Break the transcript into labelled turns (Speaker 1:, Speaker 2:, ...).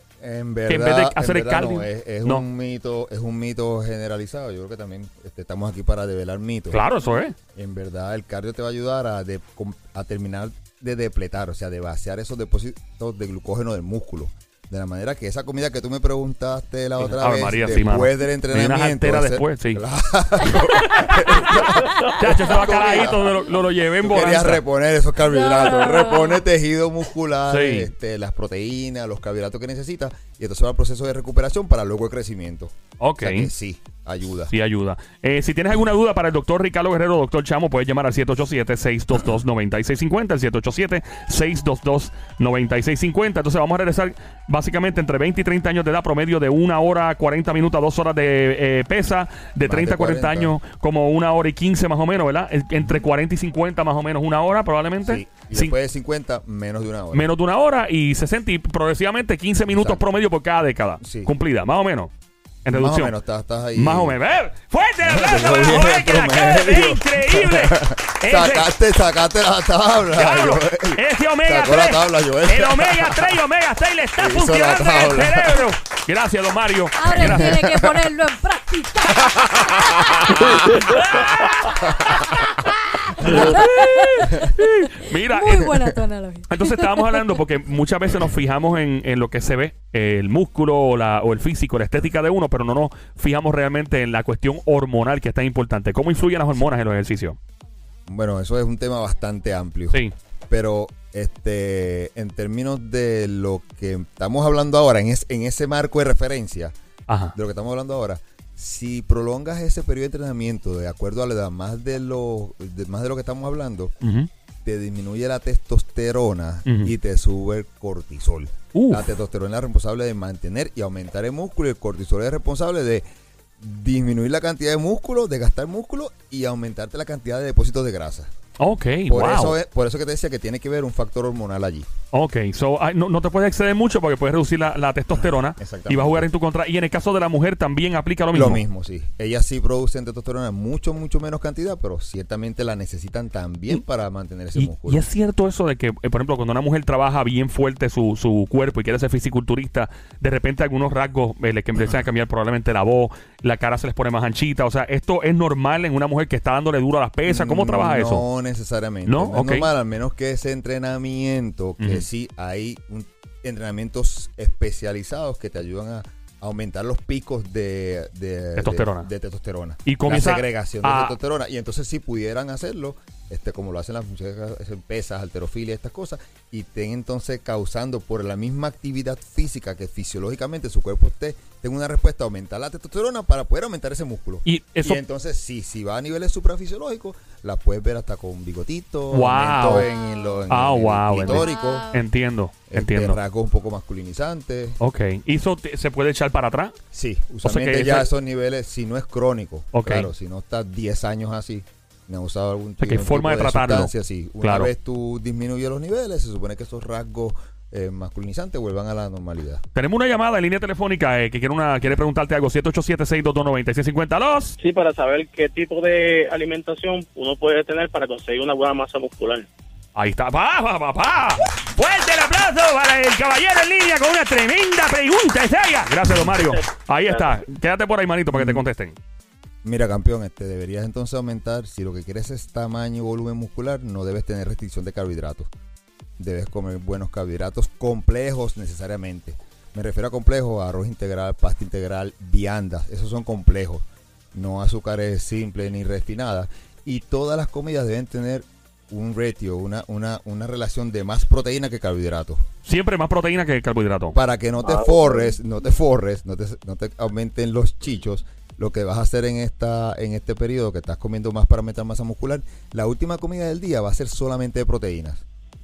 Speaker 1: En
Speaker 2: en vez de
Speaker 1: verdad, en
Speaker 2: hacer el
Speaker 1: verdad
Speaker 2: cardio.
Speaker 1: no, es, es
Speaker 2: No.
Speaker 1: un mito, es un mito generalizado. Yo creo que también este, estamos aquí para develar mitos.
Speaker 2: Claro, eso es.
Speaker 1: En verdad, el cardio te va a ayudar a, de- com- a terminar de depletar, o sea, de vaciar esos depósitos de glucógeno del músculo. De la manera que esa comida que tú me preguntaste la otra
Speaker 2: Eh, Ave
Speaker 1: vez,
Speaker 2: María, sí, mano.
Speaker 1: después del
Speaker 2: Ni
Speaker 1: entrenamiento.
Speaker 2: unas alteras
Speaker 1: ese-
Speaker 2: después, sí.
Speaker 1: Claro.
Speaker 2: Chacho, ese
Speaker 1: Esa
Speaker 2: bacalaíto
Speaker 1: comida.
Speaker 2: lo, lo, lo llevé en
Speaker 1: Tú querías
Speaker 2: bonanza.
Speaker 1: reponer esos carbohidratos,
Speaker 3: No.
Speaker 1: repone tejido muscular,
Speaker 2: Sí.
Speaker 1: este, las proteínas, los carbohidratos que necesitas, y entonces va al proceso de recuperación para luego el crecimiento.
Speaker 2: Ok.
Speaker 1: O sea que sí, ayuda.
Speaker 2: Sí, ayuda. Eh, si tienes alguna duda para el doctor Ricardo Guerrero, doctor Chamo, puedes llamar al 787-622-9650, el 787-622-9650. Entonces vamos a regresar básicamente entre 20 y 30 años de edad, promedio de una hora, 40 minutos, a 2 horas de eh, pesa, de
Speaker 1: Más
Speaker 2: 30 a
Speaker 1: de
Speaker 2: 40
Speaker 1: 40.
Speaker 2: años, como una hora y 15 más o menos, ¿verdad? En- Entre 40 y 50 más o menos, una hora probablemente.
Speaker 1: Sí. Y
Speaker 2: Cin-
Speaker 1: después de 50, menos de una hora.
Speaker 2: Menos de una hora y 60 y progresivamente 15 minutos
Speaker 1: Exacto.
Speaker 2: promedio por cada década.
Speaker 1: Sí.
Speaker 2: Cumplida, más o menos. En
Speaker 1: Más o
Speaker 2: reducción.
Speaker 1: menos, estás, estás ahí.
Speaker 2: Más o menos. ¡Eh! ¡Fuerte el aplauso
Speaker 1: Muy
Speaker 2: para
Speaker 1: bien,
Speaker 2: Joel, que la acaba de-
Speaker 1: promedio.
Speaker 2: ¡Increíble! Ese,
Speaker 1: Sacaste, sacaste la tabla.
Speaker 2: claro,
Speaker 1: Joel.
Speaker 2: ese Omega
Speaker 1: Sacó la
Speaker 2: 3.
Speaker 1: tabla, Joel.
Speaker 2: el Omega 3 y Omega 6 le está
Speaker 1: Hizo la
Speaker 2: funcionando en el
Speaker 1: tabla.
Speaker 2: cerebro. Gracias, don Mario.
Speaker 3: Ahora él tiene que ponerlo en práctica.
Speaker 2: Mira,
Speaker 3: Muy
Speaker 2: eh,
Speaker 3: buena tu analogía.
Speaker 2: Entonces estábamos hablando porque muchas veces nos fijamos en, en lo que se ve, eh, el músculo o, la- o el físico, la estética de uno, pero no nos fijamos realmente en la cuestión hormonal que es tan importante. ¿Cómo influyen las hormonas en los ejercicios?
Speaker 1: Bueno, eso es un tema bastante amplio.
Speaker 2: Sí.
Speaker 1: Pero este, en términos de lo que estamos hablando ahora, en, es- en ese marco de referencia,
Speaker 2: Ajá.
Speaker 1: de lo que estamos hablando ahora, si prolongas ese periodo de entrenamiento de acuerdo a la edad, más de lo, de- más de lo que estamos hablando,
Speaker 2: Ujú.
Speaker 1: te disminuye la testosterona
Speaker 2: Ujú.
Speaker 1: y te sube el cortisol.
Speaker 2: Uf.
Speaker 1: La testosterona es responsable de mantener y aumentar el músculo y el cortisol es responsable de disminuir la cantidad de músculo, de gastar músculo y aumentarte la cantidad de depósitos de grasa.
Speaker 2: Ok,
Speaker 1: Por,
Speaker 2: wow.
Speaker 1: eso, es- por eso que te decía que tiene que ver un factor hormonal allí.
Speaker 2: Ok, so, ah, no, no te puedes exceder mucho porque puedes reducir la, la testosterona
Speaker 1: Ah, Exactamente.
Speaker 2: y va a jugar en tu contra. Y en el caso de la mujer también aplica lo mismo.
Speaker 1: Lo mismo, sí. Ellas sí producen testosterona en mucho, mucho menos cantidad, pero ciertamente la necesitan también para mantener ese
Speaker 2: Y,
Speaker 1: músculo.
Speaker 2: y es cierto eso de que, eh, por ejemplo, cuando una mujer trabaja bien fuerte su, su cuerpo y quiere ser fisiculturista, de repente algunos rasgos eh, le que empiezan a cambiar probablemente la voz, la cara se les pone más anchita. O sea, ¿esto es normal en una mujer que está dándole duro a las pesas? ¿Cómo trabaja eso?
Speaker 1: Mm, No necesariamente.
Speaker 2: ¿No?
Speaker 1: es
Speaker 2: Ok.
Speaker 1: normal, al menos que ese entrenamiento, que
Speaker 2: Ujú.
Speaker 1: sí hay un- entrenamientos especializados que te ayudan a aumentar los picos de, de-
Speaker 2: Testosterona.
Speaker 1: de- de testosterona.
Speaker 2: Y comienza
Speaker 1: la segregación de
Speaker 2: a-
Speaker 1: testosterona. Y entonces si pudieran hacerlo, este, como lo hacen las muchachas, hacen pesas, alterofilia, estas cosas, y estén entonces causando por la misma actividad física que fisiológicamente su cuerpo esté, tenga una respuesta a aumentar la testosterona para poder aumentar ese músculo.
Speaker 2: Y eso.
Speaker 1: Y entonces, sí, si va a niveles suprafisiológicos, la puedes ver hasta con bigotito,
Speaker 2: Wow.
Speaker 1: aumento en, en lo, en
Speaker 2: Ah,
Speaker 1: el
Speaker 2: wow,
Speaker 1: clitórico,
Speaker 3: bendito.
Speaker 2: Entiendo,
Speaker 1: este,
Speaker 2: entiendo.
Speaker 1: rasgos un poco masculinizantes.
Speaker 2: Ok. ¿Y eso te- se puede echar para atrás?
Speaker 1: Sí,
Speaker 2: sea
Speaker 1: usualmente
Speaker 2: que
Speaker 1: ya
Speaker 2: ese-
Speaker 1: esos niveles, si no es crónico,
Speaker 2: Ok.
Speaker 1: claro, si no estás 10 años así, no has usado algún
Speaker 2: sea, que hay
Speaker 1: algún
Speaker 2: forma de tratarlo.
Speaker 1: sustancia, sí. Una
Speaker 2: Claro.
Speaker 1: vez tú disminuyes los niveles, se supone que esos rasgos eh, masculinizantes vuelvan a la normalidad.
Speaker 2: Tenemos una llamada en línea telefónica eh, que quiere, una, quiere preguntarte algo. 787-622-9650. ¡Los!
Speaker 4: Sí, para saber qué tipo de alimentación uno puede tener para conseguir una buena masa muscular.
Speaker 2: Ahí está. ¡Pa, pa, pa, pa! ¡Fuerte el aplauso para el caballero en línea con una tremenda pregunta! ¡Es ella! Gracias, don Mario. Ahí está. Quédate por ahí, manito, para que te contesten.
Speaker 1: Mira, campeón, este deberías entonces aumentar. Si lo que quieres es tamaño y volumen muscular, no debes tener restricción de carbohidratos. Debes comer buenos carbohidratos complejos necesariamente. Me refiero a complejos, arroz integral, pasta integral, viandas. Esos son complejos. No azúcares simples ni refinadas. Y todas las comidas deben tener un ratio, una, una, una relación de más proteína que carbohidratos.
Speaker 2: Siempre más proteína que carbohidrato.
Speaker 1: Para que no te
Speaker 4: Ah,
Speaker 1: forres, no te forres, no te, no te aumenten los chichos, lo que vas a hacer en esta en este periodo que estás comiendo más para aumentar masa muscular, la última comida del día va a ser solamente de proteínas.